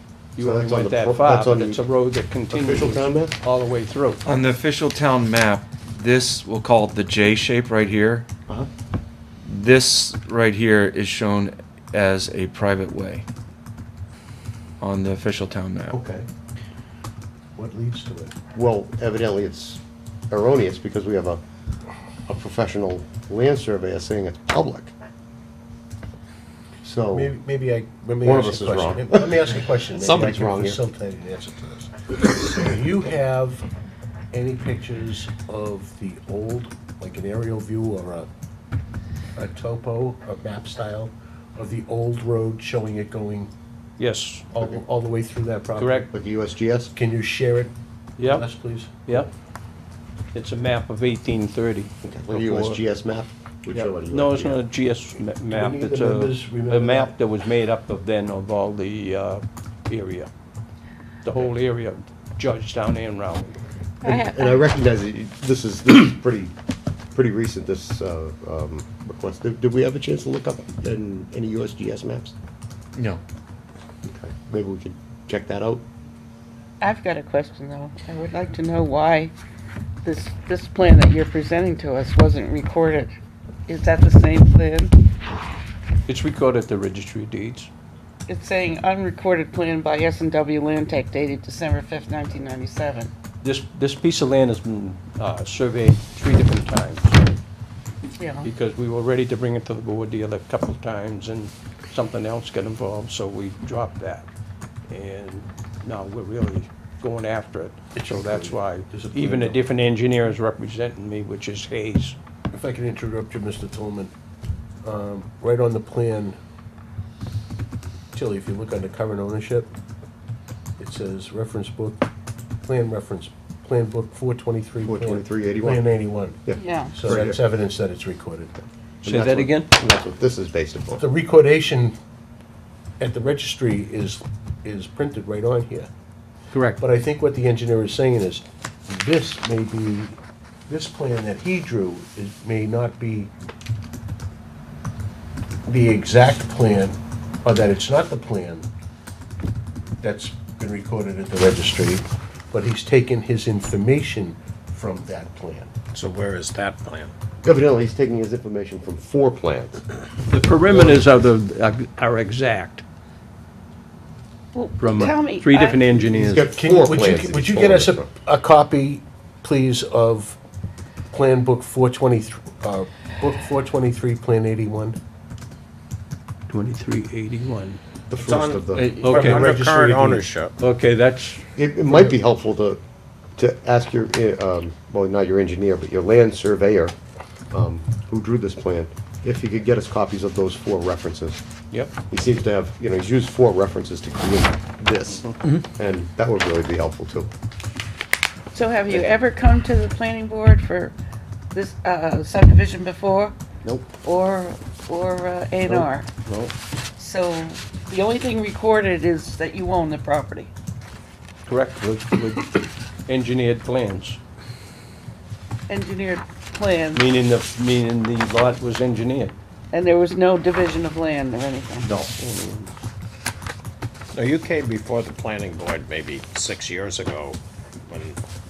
You So only that's on went the that pro- far, that's on but it's a the road that continues official town map? all the way through. On the official town map, this, we'll call it the J shape right here. Uh-huh. This right here is shown as a private way on the official town map. Oh. Okay. What leads to it? Well, evidently it's erroneous because we have a, a professional land surveyor saying it's public. So, Maybe, maybe I, let me One ask of us you a is question. wrong. Let me ask you a question. Maybe I Somebody's can wrong here. Facilitate an answer to this. Do you have any pictures of the old, like an aerial view or a, a topo, a map style of the old road showing it going Yes, all, all the way through that property? correct, with the USGS, Can you share it? with yep, us, please? yep. It's a map of eighteen thirty. with the USGS map? Yeah. No, it's not a GS ma- map, any of the it's a, members remember a map that? that was made up of then of all the, uh, area. The whole area, of Georgetown and Round. I ha- And I recognize that you- this is, this is pretty, pretty recent, this, uh, um, request. Did, did we have a chance to look up in, any USGS maps? No. Okay. Maybe we could check that out? I've got a question though. I would like to know why this, this plan that you're presenting to us wasn't recorded. Is that the same plan? It's recorded at the registry of deeds. It's saying unrecorded plan by S and W Land Tech dated December fifth, nineteen ninety-seven. This, this piece of land has been, uh, surveyed three different times, Yeah, because we were ready to bring it to the board the other couple of times, and something else got involved, so we dropped that. And now we're really going after it, so that's why, There's a plan even a now. different engineer is representing me, which is Hayes. If I can interrupt you, Mr. Tillman, um, right on the plan, Tilly, if you look under current ownership, it says reference book, plan reference, plan book four twenty-three. 423.81. Plan eighty-one. yeah. So Right that's here. evidence that it's recorded. And Say that's that what- again? and That's what this is based upon. The recordation at the registry is, is printed right on here. Correct. But I think what the engineer is saying is, this may be, this plan that he drew is, may not be the exact plan, or that it's not the plan that's been recorded at the registry, but he's taken his information from that plan. So where is that plan? Evidently, he's taking his information from four plans. The perimeters are the, uh, are exact Well, from uh, tell me, three I- different engineers. He's got Can, four would plans. you, that would he's you get us a, pulling from. a copy, please, of Plan Book four twenty-three, uh, Book four twenty-three, Plan eighty-one? Twenty-three eighty-one. The first of the, It- it, Okay. Under Registered current deeds. ownership. Okay, that's, it might be helpful to, to ask your, uh, um, well, not your engineer, but your land surveyor, um, who drew this plan, if he could get us copies of those four references. yep, He seems to have, you know, he's used four references to create this, and that would really be helpful too. So have you ever come to the planning board for this, uh, subdivision before? Nope. Or, or uh, A and R? well, So the only thing recorded is that you own the property. correct, with, with engineered plans, engineered plan, meaning the, meaning the lot was engineered. and there was no division of land or anything. No. Now, you came before the planning board maybe six years ago when